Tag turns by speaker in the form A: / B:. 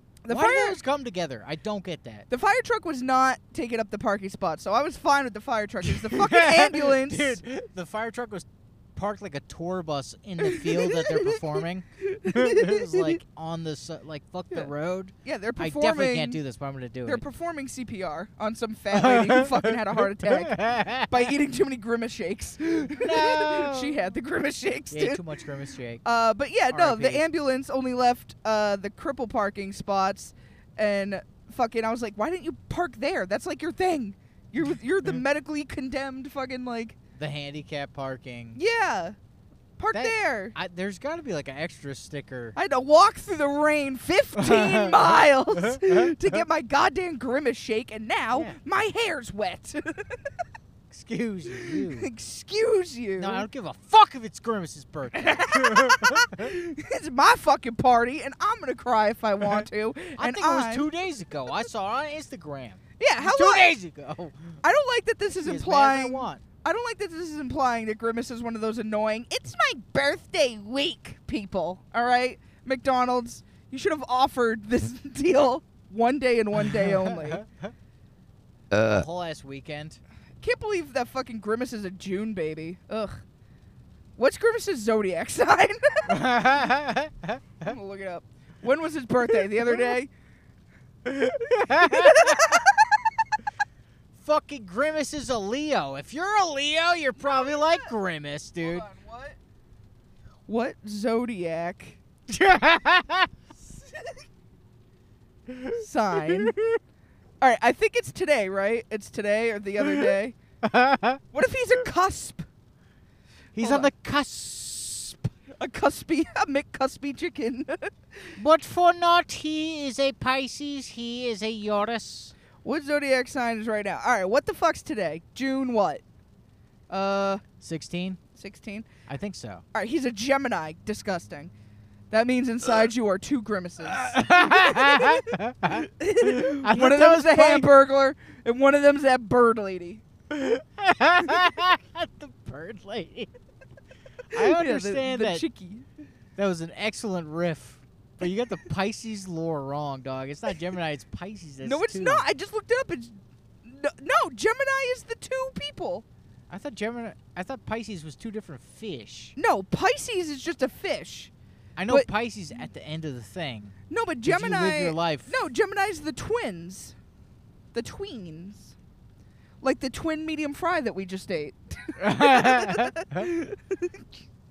A: the
B: why do
A: fire.
B: those come together? I don't get that.
A: the fire truck was not taking up the parking spot, so I was fine with the fire truck. It was the fucking ambulance.
B: dude. The fire truck was parked like a tour bus in the field that they're performing. it was like on the s- like fuck
A: Yeah.
B: the road.
A: yeah, they're
B: I
A: performing.
B: definitely can't do this, but I'm gonna do
A: They're
B: it.
A: performing CPR on some fat lady who fucking had a heart attack by eating too many grimace shakes.
B: No.
A: she had the grimace shakes.
B: yeah,
A: dude.
B: too much grimace, Jake.
A: Uh, but yeah, no, the
B: RIP.
A: ambulance only left uh, the cripple parking spots, and fucking, I was like, why didn't you park there? That's like your thing. You're with- you're the medically condemned fucking like
B: The handicap parking.
A: yeah, park
B: That-
A: there.
B: I, there's got to be like an extra sticker.
A: I had to walk through the rain 15 miles to get my goddamn grimace shake, and now
B: Yeah.
A: my hair's wet.
B: Excuse you.
A: Excuse you.
B: no, I don't give a fuck if it's Grimace's birthday.
A: it's my fucking party, and I'm gonna cry if I want to.
B: I
A: and
B: think it was two days ago. I saw it on Instagram.
A: Yeah, how
B: two
A: long?
B: days ago.
A: I don't like that this is
B: Be as mad as I
A: implying.
B: want.
A: I don't like that this is implying that Grimace is one of those annoying. It's my birthday week, people. All right, McDonald's, you should have offered this deal one day and one day only.
B: The whole ass weekend.
A: Can't believe that fucking Grimace is a June baby. Ugh. What's Grimace's zodiac sign? I'm gonna look it up. When was his birthday? The other day.
B: Fucking Grimace is a Leo. If you're a Leo, you're probably like Grimace, dude.
A: Hold on, what? What zodiac sign? All right, I think it's today, right? It's today or the other day. What if he's a cusp?
B: He's
A: Hold
B: on the cusp
A: a cuspy, a McCuspy chicken.
B: But for not, he is a Pisces. He is a Eurus.
A: what zodiac sign is right now? All right, what the fuck's today? June what? Uh,
B: Sixteen,
A: 16.
B: I think so.
A: All right, he's a Gemini. Disgusting. That means inside you are two grimaces.
B: I
A: one of them's a hamburglar, and one of them's that bird lady.
B: the bird lady. I
A: Yeah, the-
B: understand
A: the,
B: that.
A: Chicky.
B: That was an excellent riff. But you got the Pisces lore wrong, dog. It's not Gemini, it's Pisces. That's
A: No, it's
B: two.
A: not. I just looked it up. It's no, no, Gemini is the two people.
B: I thought Gemini I thought Pisces was two different fish.
A: No, Pisces is just a fish.
B: I know
A: But-
B: Pisces at the end of the thing.
A: No, but
B: Did you live
A: Gemini.
B: your life?
A: No, Gemini's the twins, the tweens, like the twin medium fry that we just ate.